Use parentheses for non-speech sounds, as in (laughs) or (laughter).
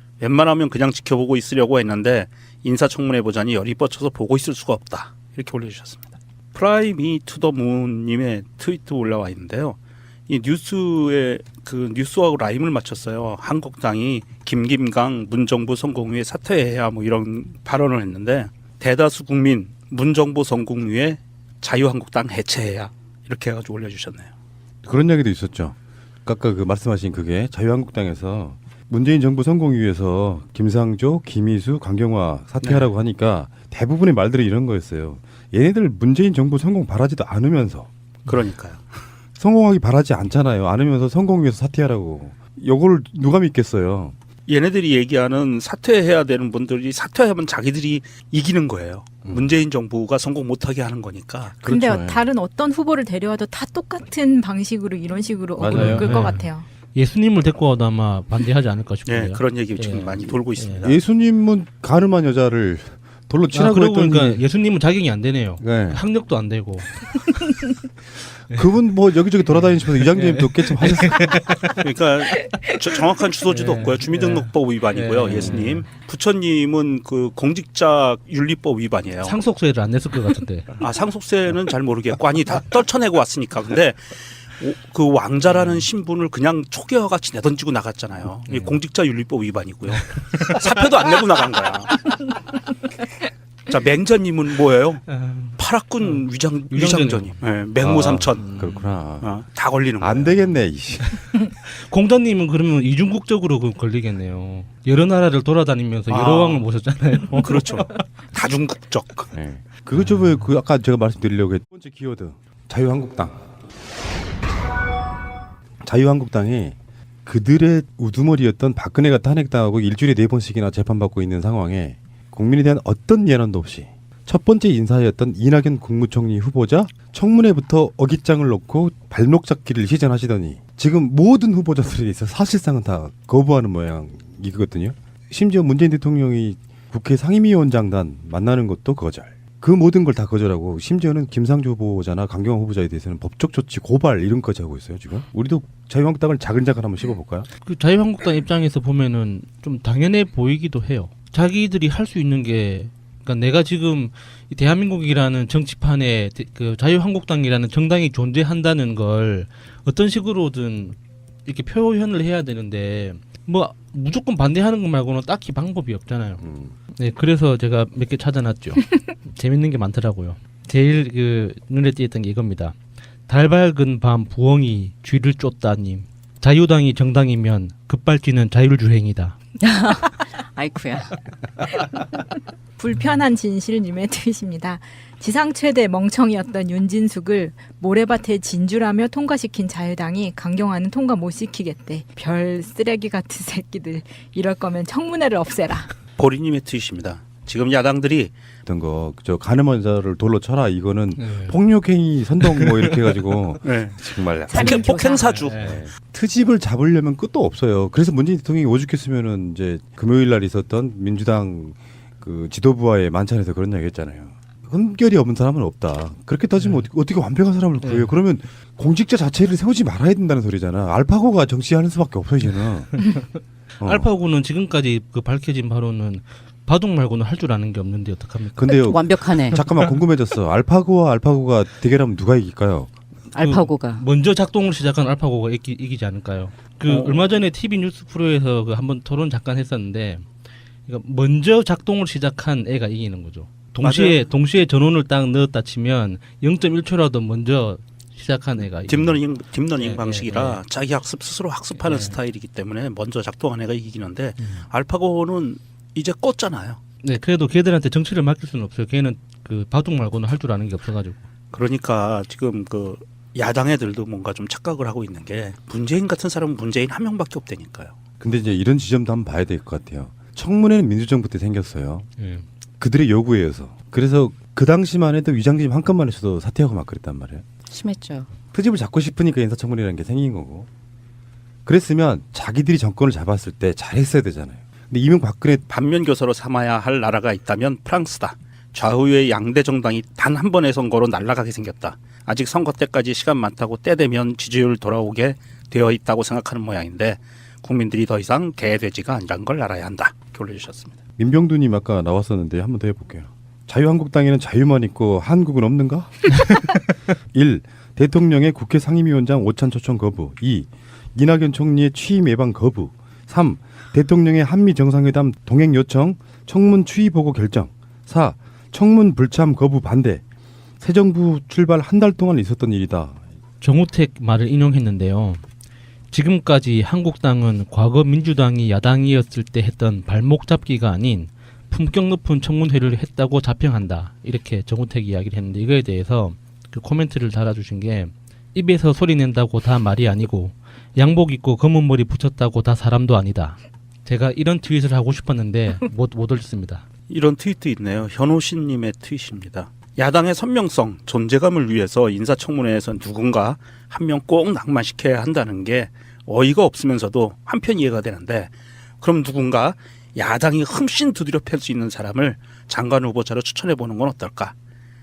웬만하면 그냥 지켜보고 있으려고 했는데 인사청문회 보자니 열이 뻗쳐서 보고 있을 수가 없다. 이렇게 올려주셨습니다. 프라이미 투더문님의 트위트 올라와 있는데요. 이 뉴스에 그 뉴스하고 라임을 맞췄어요. 한국당이 김김강 문정부 성공위에 사퇴해야 뭐 이런 발언을 했는데 대다수 국민 문정부 성공위에 자유한국당 해체해야 이렇게 해가지고 올려주셨네요. 그런 이야기도 있었죠. 아까 그 말씀하신 그게 자유한국당에서 문재인 정부 성공 위해서 김상조, 김희수, 강경화 사퇴하라고 하니까 대부분의 말들이 이런 거였어요. 얘네들 문재인 정부 성공 바라지도 않으면서 그러니까요. 성공하기 바라지 않잖아요. 않으면서 성공 위해서 사퇴하라고. 요걸 누가 믿겠어요. 얘네들이 얘기하는 사퇴해야 되는 분들이 사퇴하면 자기들이 이기는 거예요. 음. 문재인 정부가 성공 못하게 하는 거니까. 근데 그렇죠. 다른 어떤 후보를 데려와도 다 똑같은 방식으로 이런 식으로 맞아요. 네. 같아요. 예수님을 데리고 와도 아마 반대하지 않을까 예, 싶어요. 그런 얘기 지금 예. 많이 돌고 있습니다. 예수님은 가늠한 여자를 돌로 아, 치라고 그러고 했더니 보니까 예수님은 자격이 안 되네요. 네. 학력도 안 되고. (laughs) 그분 뭐 여기저기 돌아다니시면서 이장님도 꽤좀 하셨어요. (laughs) 그러니까 저- 정확한 주소지도 예, 없고요. 주민등록법 위반이고요. 예. 예수님. 부처님은 그 공직자 윤리법 위반이에요. 상속세를 안 냈을 것 같은데. 아 상속세는 잘 모르겠고 아니 다 떨쳐내고 왔으니까 근데 오- 그 왕자라는 신분을 그냥 초계와 같이 내던지고 나갔잖아요. 이 공직자 윤리법 위반이고요. 사표도 안 내고 나간 거야. (laughs) 자 맹자님은 뭐예요? 파라군 위장 위장전임, 예, 맹모삼천 아, 그렇구나. 어, 다 걸리는 거예요. 안 되겠네. 이씨. (laughs) 공자님은 그러면 이중국적으로 그 걸리겠네요. 여러 나라를 돌아다니면서 여러 아. 왕을 모셨잖아요. (laughs) 그렇죠. 다중국적. 네. 그것 좀그 아까 제가 말씀드리려고 했던 첫 번째 키워드 자유한국당. 자유한국당이 그들의 우두머리였던 박근혜가 탄핵당하고 일주일에 네 번씩이나 재판받고 있는 상황에 국민에 대한 어떤 예란도 없이 첫 번째 인사였던 이낙연 국무총리 후보자 청문회부터 어깃장을 놓고 발목 잡기를 시전하시더니 지금 모든 후보자들에 있어 사실상은 다 거부하는 모양이거든요. 심지어 문재인 대통령이 국회 상임위원장단 만나는 것도 거절. 그 모든 걸 다 거절하고 심지어는 김상조 후보자나 강경화 후보자에 대해서는 법적 조치 고발 이런까지 하고 있어요 지금. 우리도 자유한국당을 자근자근 한번 씹어볼까요? 그 자유한국당 입장에서 보면은 좀 당연해 보이기도 해요. 자기들이 할 수 있는 게 그러니까 내가 지금 이 대한민국이라는 정치판에 대- 그 자유한국당이라는 정당이 존재한다는 걸 어떤 식으로든 이렇게 표현을 해야 되는데 뭐 무조건 반대하는 것 말고는 딱히 방법이 없잖아요. 음. 네, 그래서 제가 몇 개 찾아놨죠. (laughs) 재밌는 게 많더라고요. 제일 그 눈에 띄었던 게 이겁니다. 달 밝은 밤 부엉이 쥐를 쫓다님. 자유당이 정당이면 급발진은 자율주행이다. (laughs) 아이쿠야. (laughs) 불편한 진실님의 트윗입니다. 지상 최대 멍청이었던 윤진숙을 모래밭에 진주라며 통과시킨 자유당이 강경화는 통과 못 시키겠대. 별 쓰레기 같은 새끼들. 이럴 거면 청문회를 없애라. 보리님의 트윗입니다. 지금 야당들이 어떤 거저 가늠한 자를 돌로 쳐라 이거는 네. 폭력행위 선동 뭐 이렇게 해가지고 (laughs) 네. 정말 폭행. 폭행사주. 네. 트집을 잡으려면 끝도 없어요. 그래서 문재인 대통령이 오죽했으면은 이제 금요일 날 있었던 민주당 그 지도부와의 만찬에서 그런 이야기 했잖아요. 흠결이 없는 사람은 없다. 그렇게 따지면 어떻게, 어떻게 완벽한 사람을 구해요? 네. 그러면 공직자 자체를 세우지 말아야 된다는 소리잖아. 알파고가 정치하는 수밖에 없어 이제는. (laughs) 어. 알파고는 지금까지 그 밝혀진 바로는 바둑 말고는 할 줄 아는 게 없는데 어떡합니까? 근데요. 완벽하네. 잠깐만 궁금해졌어. 알파고와 알파고가 대결하면 누가 이길까요? 알파고가. 먼저 작동을 시작한 알파고가 이기, 이기지 않을까요? 그 어. 얼마 전에 TV 뉴스 프로에서 그 한번 토론 잠깐 했었는데 그러니까 먼저 작동을 시작한 애가 이기는 거죠. 동시에 맞아요. 동시에 전원을 딱 넣었다 치면 0.1초라도 먼저 시작한 애가 이기는 딥러닝 딥러닝 예, 방식이라 예, 자기 학습 스스로 학습하는 예. 스타일이기 때문에 먼저 작동한 애가 이기는데 음. 알파고는 이제 껐잖아요. 네, 그래도 걔들한테 정치를 맡길 수는 없어요. 걔는 그 바둑 말고는 할 줄 아는 게 없어가지고. 그러니까 지금 그 야당 애들도 뭔가 좀 착각을 하고 있는 게 문재인 같은 사람은 문재인 한 명밖에 없다니까요. 근데 이제 이런 지점도 한번 봐야 될 것 같아요. 청문회는 민주정부 때 생겼어요. 예. 그들의 요구에 의해서. 그래서 그 당시만 해도 위장님 한 건만 했어도 사퇴하고 막 그랬단 말이에요. 심했죠. 트집을 잡고 싶으니까 인사청문회라는 게 생긴 거고. 그랬으면 자기들이 정권을 잡았을 때 잘했어야 되잖아요. 근데 이명박근혜 반면 교사로 삼아야 할 나라가 있다면 프랑스다. 좌우의 양대 정당이 단 한 번의 선거로 날아가게 생겼다. 아직 선거 때까지 시간 많다고 때 되면 지지율 돌아오게 되어 있다고 생각하는 모양인데 국민들이 더 이상 개돼지가 아니란 걸 알아야 한다. 이렇게 올려주셨습니다. 민병두님 아까 나왔었는데 한번 더 해볼게요. 자유한국당에는 자유만 있고 한국은 없는가? (laughs) 1. 대통령의 국회 상임위원장 오찬 초청 거부 2. 이낙연 총리의 취임 예방 거부 3. 대통령의 한미 정상회담 동행 요청 청문 추이 보고 결정 4. 청문 불참 거부 반대 새 정부 출발 한 달 동안 있었던 일이다. 정우택 말을 인용했는데요. 지금까지 한국당은 과거 민주당이 야당이었을 때 했던 발목 잡기가 아닌 품격 높은 청문회를 했다고 자평한다. 이렇게 정우택이 이야기를 했는데 이거에 대해서 그 코멘트를 달아주신 게 입에서 소리 낸다고 다 말이 아니고 양복 입고 검은 머리 붙였다고 다 사람도 아니다. 제가 이런 트윗을 하고 싶었는데 (laughs) 못, 못 올렸습니다. 이런 트윗도 있네요. 현호신님의 트윗입니다. 야당의 선명성, 존재감을 위해서 인사청문회에서 누군가 한 명꼭 낭만시켜야 한다는 게 어이가 없으면서도 한편 이해가 되는데 그럼 누군가 야당이 흠씬 두드려 팰 수 있는 사람을 장관 후보자로 추천해 보는 건 어떨까?